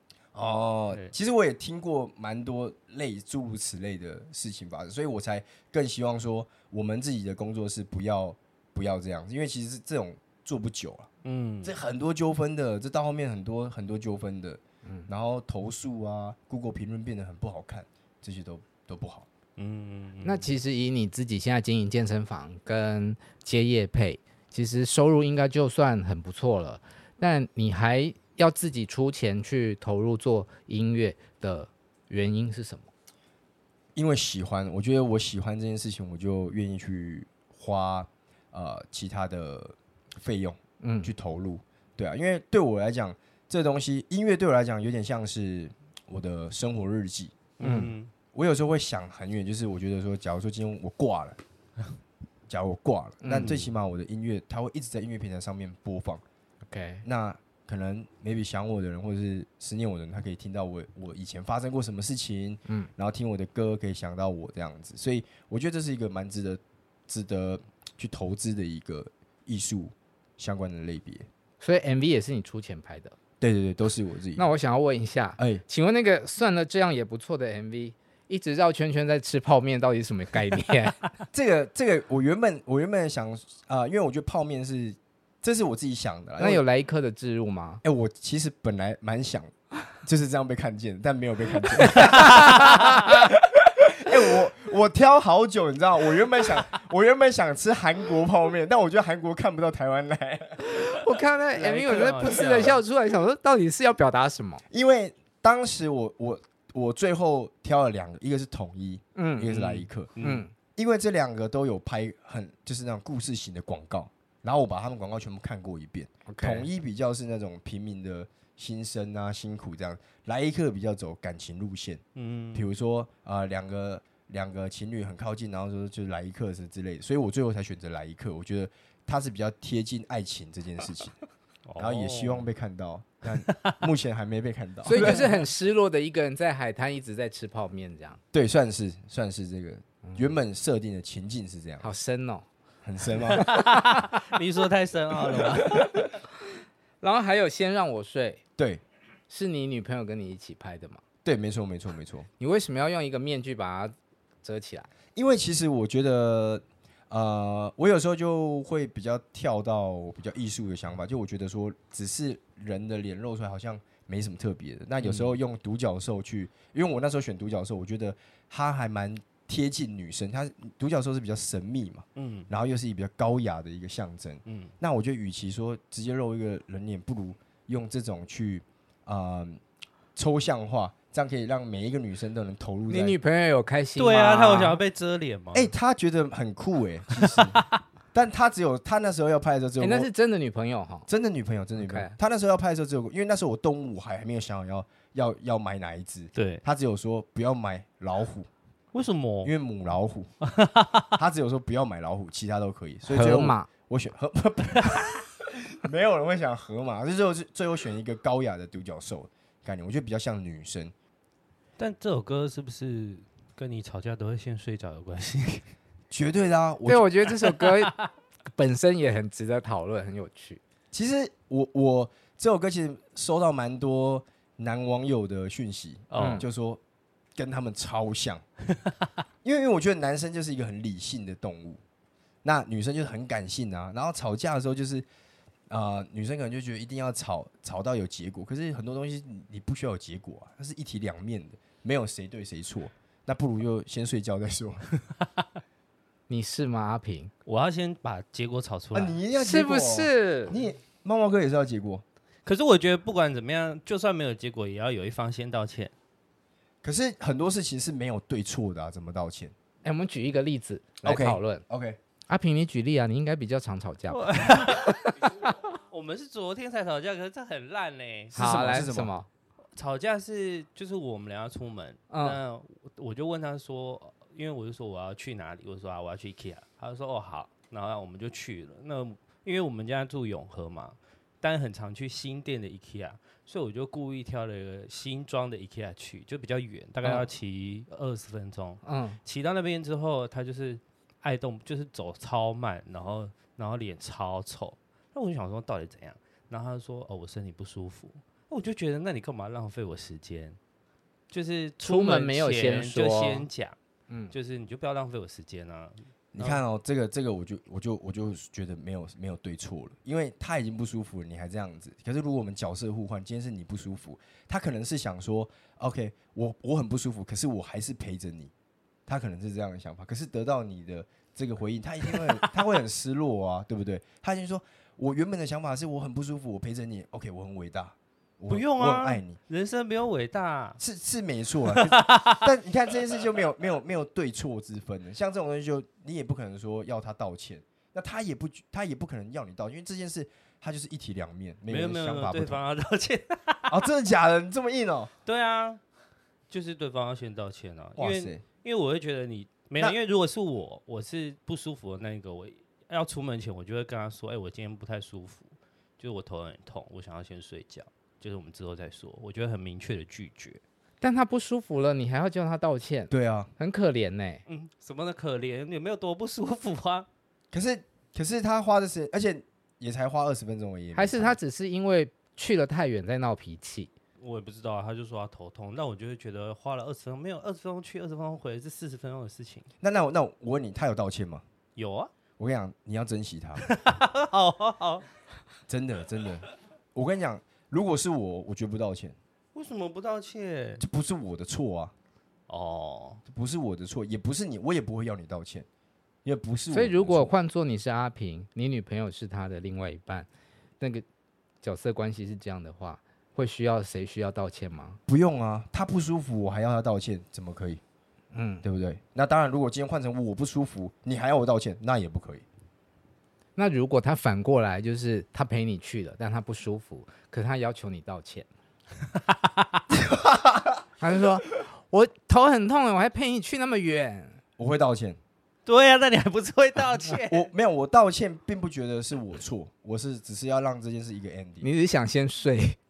哦对其实我也听过蛮多类诸如此类的事情发生，所以我才更希望说，我们自己的工作室不要不要这样子，因为其实这种做不久啊，嗯，这很多纠纷的，这到后面很多很多纠纷的，然后投诉啊，Google 评论变得很不好看，这些都都不好。嗯，那其实以你自己现在经营健身房跟接业配，其实收入应该就算很不错了。但你还要自己出钱去投入做音乐的原因是什么？因为喜欢，我觉得我喜欢这件事情，我就愿意去花呃其他的费用嗯，去投入，对啊，因为对我来讲，这东西音乐对我来讲有点像是我的生活日记。嗯我有时候会想很远，就是我觉得说，假如说今天我挂了，假如我挂了，那最起码我的音乐它会一直在音乐平台上面播放。 OK，那可能 maybe 想我的人，或者是思念我的人，他可以听到我我以前发生过什么事情，嗯嗯，然后听我的歌可以想到我这样子，所以我觉得这是一个蛮值得值得去投资的一个艺术相关的类别。所以 MV 也是你出钱拍的。对对对，都是我自己。那我想要问一下，哎、请问那个算了这样也不错的 MV，一直绕圈圈在吃泡面，到底是什么概 念？这个这个，我原本我原本想啊、呃因为我觉得泡面是这是我自己想的啦，那因为有来一颗的置入吗？哎、我其实本来蛮想就是这样被看见，但没有被看见。 哎、我我挑好久，你知道，我原本想，我原本想吃韩国泡面，但我觉得韩国看不到台湾来， 我看到那来一 MV，颗我真的噗嗤的笑出来，想说到底是要表达什么？因为当时我我我最后挑了两个，一个是统一，一嗯个是来一克，嗯，因为这两个都有拍很就是那种故事型的广告，然后我把他们广告全部看过一遍。 ，OK，统一比较是那种平民的心声啊、辛苦这样，来一克比较走感情路线。嗯比如说啊，呃两个两个情侣很靠近，然后说就是来一刻是之类的，所以我最后才选择来一刻。我觉得它是比较贴近爱情这件 事情，哦然后也希望被看到，但 目前还没被看到。哦 所以就是很失落的一个人在海滩一直在吃泡面， 这样对，算是算是这个原本设定的情境是这样，嗯好深哦。很深 吗？你说太深奥了 吧？然后还有先让我睡，对是你女朋友跟你一起拍的嘛？对，没错没错没错。你为什么要用一个面具把它遮起来？因为其实我觉得，呃，我有时候就会比较跳到比较艺术的想法，就我觉得说，只是人的脸露出来好像没什么特别的。那有时嗯候用独角兽去，因为我那时候选独角兽，我觉得它还蛮贴近女生，它独角兽是比较神秘嘛，嗯然后又是一个比较高雅的一个象征。嗯那我觉得，与其说直接露一个人脸，不如用这种去，呃，抽象化，这样可以让每一个女生都能投入在。你女朋友有开心吗？对啊，他有想要被遮脸吗？哎、他觉得很酷哎、其实，但他只有他那时候要拍的时候只有哎，跟我、那是真的女朋友哈。真的女朋友，真的女朋友 OK。他那时候要拍的时候只有跟，因为那时候我动物我还还没有想好要要要买哪一只，对，他只有说不要买老虎，为什么因？为母 老虎，他只有说不要买老虎，其他都可以。所以最河后马，我选河， 没有人会想河马，所以最后是最后选一个高雅的独角兽概念，我觉得比较像女生。但这首歌是不是跟你吵架都会先睡着有 关系。绝对的啊！我对，我觉得这首歌 本身也很值得讨论，很有趣。其实我我这首歌其实收到蛮多男网友的讯息，哦嗯就说跟他们超像， 因为因为我觉得男生就是一个很理性的动物，那女生就是很感性啊。然后吵架的时候就是，啊，女生可能就觉得一定要吵吵到有结果，可是很多东西你你不需要有结果啊，它是一体两面的，没有谁对谁错，那不如就先睡觉再说。你是吗，阿平？我要先把结果吵出啊，来。你一定要结是果不？是？你也猫猫哥也是要结果，可是我觉得不管怎么样，就算没有结果，也要有一方先道歉。可是很多事情是没有对错的啊，怎么道歉哎，我们举一个例子来 OK 哦讨论。 ？OK，阿平，你举例啊，你应该比较常吵架吧？我们是昨天才吵架，可是这很烂欸呢、是什么好来是什么什么？吵架是就是我们俩要出门，嗯那我我就问他说，哦因为我就说我要去哪里，我说啊我要去 IKEA，他就说哦好，然后我们就去了。那因为我们家住永和嘛，但很常去新店的 IKEA，所以我就故意挑了一个新庄的 IKEA 去，就比较远，大概嗯要骑二十分钟。嗯，骑到那边之后，他就是爱动，就是走超慢，然后然后脸超臭。那我就想说到底怎样？然后他就说哦，我身体不舒服。那我就觉得那你干嘛浪费我时间？就是出门门没有前先就说先讲，嗯就是你就不要浪费我时间啊。你看哦，这个这个我就我就我就觉得没有没有对错了，因为他已经不舒服了，你还这样子。可是如果我们角色互换，今天是你不舒服，他可能是想说，OK，我我很不舒服，可是我还是陪着你，他可能是这样的想法。可是得到你的这个回应，他一 定会他会很失落啊，对不对？他已经说，我原本的想法是我很不舒服，我陪着你，OK，我很伟大，我很不用我很啊，爱你。人生没有伟大、是是没错啊， 可是但你看这件事就没有没有没有对错之分的，像这种东西就你也不可能说要他道歉，那他也不他也不可能要你道歉，因为这件事他就是一体两面，每个没有人没有想没有，法不对同。方要道歉。 哦，真的假的？你这么硬哦？对啊，就是对方要先道歉啊，因哇为塞！因为我会觉得你没有，那因为如果是我，我是不舒服的那一个，我要出门前我就会跟他说，哎、我今天不太舒服，就是我头很痛，我想要先睡觉，就是我们之后再说。我觉得很明确的拒绝，但他不舒服了，你还要叫他道歉，对啊，很可怜呢、嗯，什么的可怜，有没有多不舒服啊？可是可是他花的时间，而且也才花二十分钟而已，还是他只是因为去了太远在闹脾气？ 我也不知道啊，他就说他头痛，那我就会觉得花了二十分钟，没有二十分钟去，二十分钟回是四十分钟的事情。那那我那我问你，他有道歉吗？有啊，我跟你讲，你要珍惜他， 好啊好，真的真的。我跟你讲，如果是我，我绝不道歉，为什么不道歉？这不是我的错啊。哦，不是我的错，也不是你，我也不会要你道歉，因为不是所我的错。以如果换做你是阿平，你女朋友是他的另外一半，那个角色关系是这样的话，会需要谁需要道歉吗？不用啊，他不舒服，我还要他道歉，怎么可以？嗯，对不对？那当然，如果今天换成我不舒服，你还要我道歉，那也不可以。那如果他反过来就是他陪你去了，但他不舒服，可是他要求你道 歉，他就说：“我头很痛，我还陪你去那么远。我会道歉，对呀、啊，那你还不是会道歉？ 我没有，我道歉并不觉得是我错，我是只是要让这件事一个”你 ending。只想先睡，